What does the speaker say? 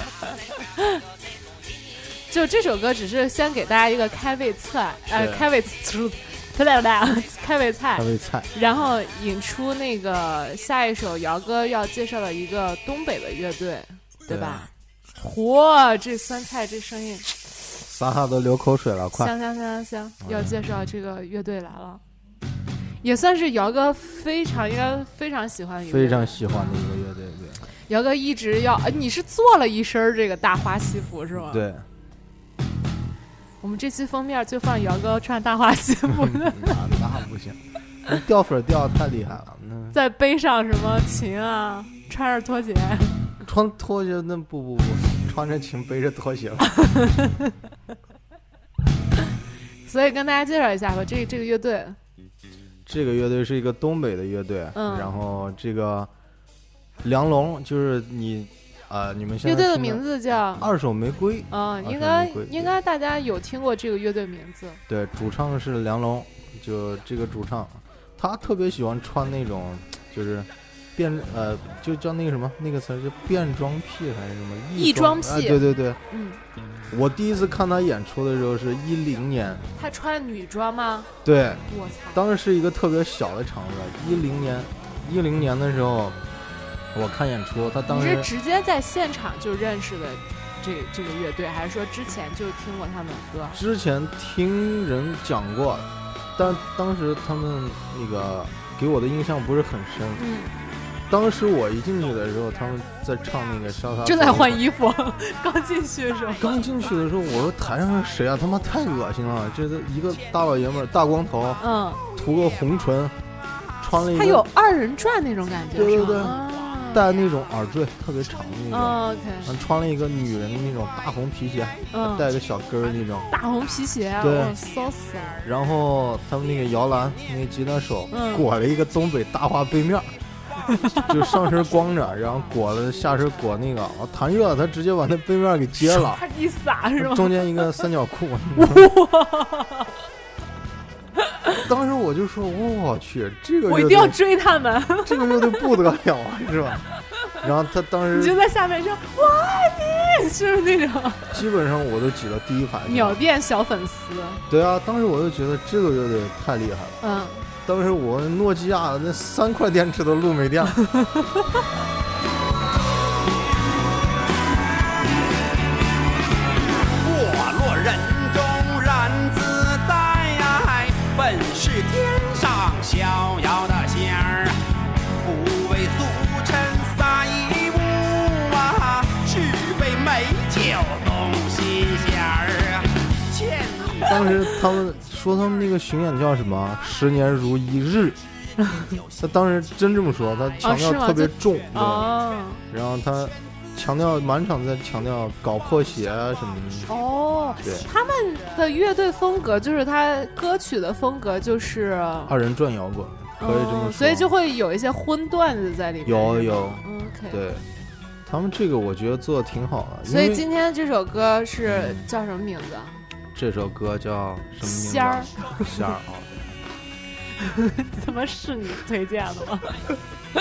就这首歌只是先给大家一个开胃菜，呃，是 开胃吃特别大开胃菜开，胃菜，然后引出那个下一首姚哥要介绍的一个东北的乐队，对吧？嚯，这酸菜这声音，撒哈都流口水了，快！香香香香香！要介绍这个乐队来了，也算是姚哥非常应该非常喜欢的一个乐非队常喜欢的一个乐队，对姚哥一直要，呃你是做了一身儿这个大花西服是吗？， 对，我们这期封面就放姚哥穿大花西服， 那嗯那不行，那掉粉儿掉得太厉害了，那再背上什么琴啊，穿着拖鞋，穿拖鞋那不不不，穿着琴背着拖 鞋吧，所以跟大家介绍一下吧，这这个乐队，这个乐队是一个东北的乐队，嗯然后这个梁龙就是你，呃，你们现在乐队的听啊名字叫。二手玫瑰，嗯，应二该手玫瑰应该大家有听过这个乐队名字，对，主唱是梁龙，就这个主唱，他特别喜欢穿那种就是变呃，就叫那个什么那个词儿，就变装癖还是什么异装癖、癖啊对对对，嗯，我第一次看他演出的时候是一零年，他穿女装吗？对，我操！当时是一个特别小的场子，一零年，一零年的时候，我看演出，他当你时是直接在现场就认识的这这个乐队，还是说之前就听过他们的歌？之前听人讲过，但当时他们那个给我的印象不是很深。嗯，当时我一进去的时候，他们在唱那个《潇洒》，正在换。衣服， 刚进去的时候。刚进去的时候，我说台上是谁啊？他妈太恶心了！这都一个大老爷们儿，大光头，嗯，涂个红唇，穿了一他有个二人转那种感觉，对是吗对对啊戴那种耳坠，特别长的那种。啊嗯，OK，然后穿了一个女人的那种大红皮鞋，嗯带个小跟儿那种。大红皮鞋啊，对我骚死了。然后他们那个摇篮，那个吉他手、嗯裹了一个东北大花背面儿，就上身光着，然后裹了下身裹那个，我弹热了，他直接把那背面儿给揭了，他一撒是吗？中间一个三角裤。当时我就说，我去，这个我一乐定要队，追他们！这个乐队不得了啊，是吧？然后他当你就时在下面说“我爱你”， 是不是那种基本上我都挤到第一排去了。秒变小粉丝？对啊，当时我就觉得这个乐队太厉害了。嗯，当时我诺基亚那三块电池都录没 电了。没落人中然自带，本是天上逍遥的仙儿，不为俗尘撒一物啊，只为美酒动心弦儿。欠你当时他们说他们那个巡演叫什么“十年如一 日”，他当时真这么说，他强调哦是吗特别就重，哦对，然后他强调满场在强调搞破鞋啊什么的，哦，对，他们的乐队风格就是他歌曲的风格就是二人转摇滚可以这么说，嗯所以就会有一些荤段子在里面。有是吗有嗯，OK。。对，他们这个我觉得做的挺好的，所因以为今天这首歌是嗯叫什么名字啊？这首歌叫什么名字？仙儿， 仙儿啊，怎么是你推荐的吗？